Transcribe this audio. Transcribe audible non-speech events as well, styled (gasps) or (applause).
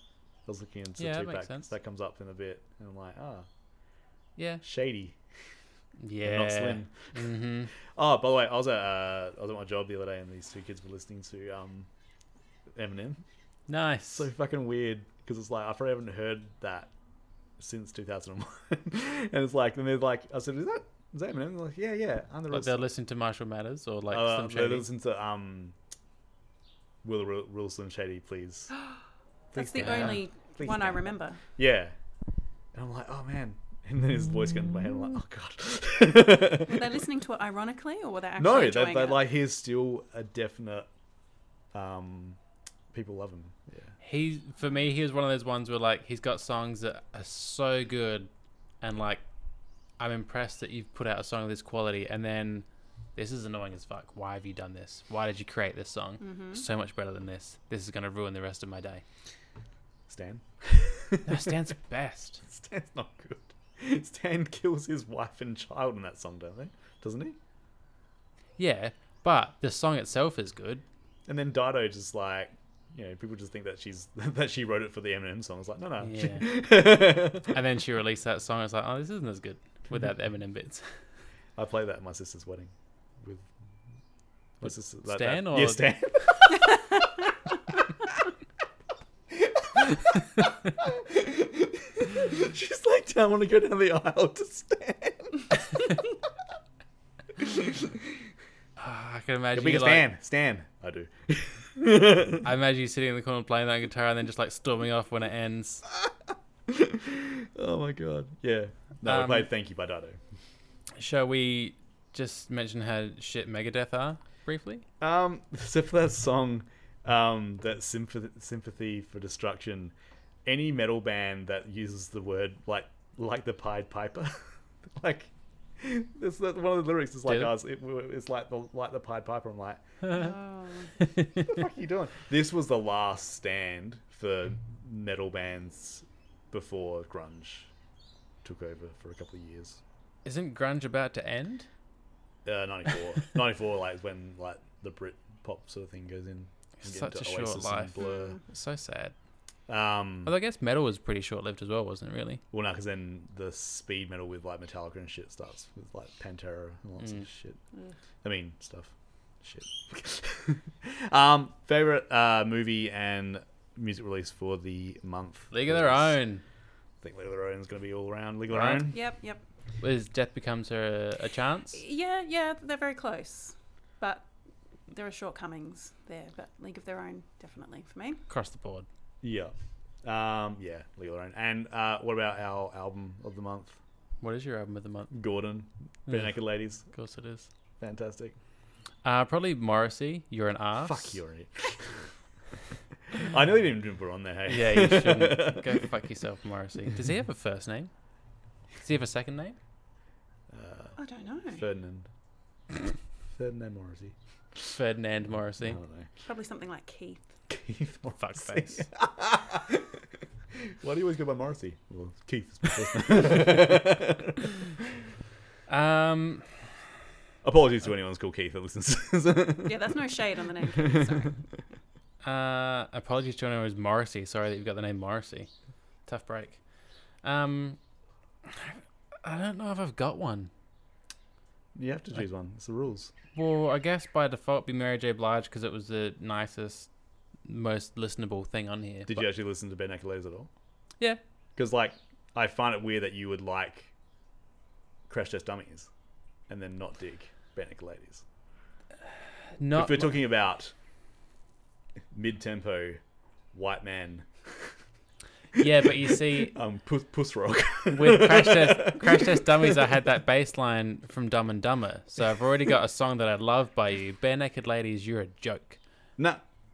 was looking into Yeah, that Tupac. makes sense. That comes up in a bit, and I'm like, ah, Yeah. shady. Yeah. and not slim. Mhm. (laughs) Oh, by the way, I was at uh, I was at my job the other day, and these two kids were listening to um, Eminem. (laughs) Nice. So fucking weird because it's like I probably haven't heard that since 2001, (laughs) and it's like, and they're like, I said, is that is that Eminem? They're like, yeah, yeah, I'm the Like rest- they're listening to Marshall Matters or like uh, Slim they Shady. listen to um, Will Will, Will Slim Shady, please. (gasps) That's Please the don't. only Please one I don't. remember. Yeah, and I'm like, oh man, and then his voice got into my head. I'm like, (laughs) oh god. Were they listening to it ironically, or were they actually no, enjoying that, that it? like he's still a definite. Um, people love him. Yeah. he for me he was one of those ones where like he's got songs that are so good and like i'm impressed that you've put out a song of this quality and then this is annoying as fuck why have you done this why did you create this song Mhm. so much better than this this is going to ruin the rest of my day Stan. (laughs) no, stan's (laughs) best Stan's not good. Stan kills his wife and child in that song, don't they? Doesn't he? yeah but the song itself is good And then Dido just like, you know, people just think that she's (laughs) that she wrote it for the Eminem song. It's like, no, no. she- yeah (laughs) and then she released that song it's like oh this isn't as good without the (laughs) eminem bits I played that at my sister's wedding with my With sister. like Stan that. or- yeah, (laughs) Stan. She's like, I want to go down the aisle to Stan. Ah, i can imagine Your biggest you, like, fan, Stan. I do. I imagine you sitting in the corner playing that guitar and then just like storming off when it ends. Oh my god. Yeah. No, I Um, played Thank You by Dido. Shall we just mention how shit Megadeth are briefly? Um, (laughs) except for that song, um, that sympathy, sympathy for destruction. Any metal band that uses the word like like the Pied Piper, (laughs) like it's that one of the lyrics is like Did it? us. It, it's like the like the Pied Piper. I'm like, Oh. what the fuck are you doing? This was the last stand for metal bands before grunge took over for a couple of years. Isn't grunge about to end? Uh, (laughs) 94. 94, like, is when, like, the Brit pop sort of thing goes in. and get Such into a short Oasis and life. Mm. Blur. So sad. Um, Although I guess metal was pretty short lived as well, wasn't it? Really? well, no, because then the speed metal with, like, Metallica and shit starts with, like, Pantera and lots Mm. of shit. Ugh. I mean, stuff. Shit. (laughs) um, favorite uh, movie and music release for the month? League of Their was- Own. I think League of Their Own is going to be all around. League of Their Right. Own? Yep, yep. Is Death Becomes Her a, a chance? Yeah, yeah, they're very close, but there are shortcomings there. But League of Their Own, definitely for me. Across the board. Yeah. Um, yeah, League of Their Own. And uh, what about our album of the month? What is your album of the month? Gordon, Bare Yeah. Naked Ladies. Of course it is. Fantastic. Uh, probably Morrissey. You're an ass. Fuck you, already. (laughs) I know you didn't even put on there. Hey? (laughs) Yeah, you shouldn't. Go fuck yourself, Morrissey. Does he have a first name? Does he have a second name? Uh, I don't know. (laughs) Ferdinand. Ferdinand Morrissey. Ferdinand Morrissey. Probably something like Keith. Keith Fuckface. (laughs) Why do you always go by Morrissey? Well, Keith is my first name. um, (laughs) Apologies to anyone's called Keith that listens. yeah, that's no shade on the name (laughs) Keith. Sorry. Uh, apologies to anyone who's Morrissey. Sorry that you've got the name Morrissey. Tough break. Um, I don't know if I've got one. you have to choose one. It's the rules. Well, I guess by default be Mary J. Blige because it was the nicest, most listenable thing on here. Did but- you actually listen to Ben Accolades at all? Yeah. Because like, I find it weird that you would like Crash Test Dummies, and then not dig Ben Accolades. Not if we're my- talking about mid-tempo white man. Yeah, but (laughs) you see, um, puss, puss rock (laughs) with Crash Test, Crash Test Dummies, I had that bass line from Dumb and Dumber. So I've already got a song that I love by you. Bare Naked Ladies, you're a joke. No.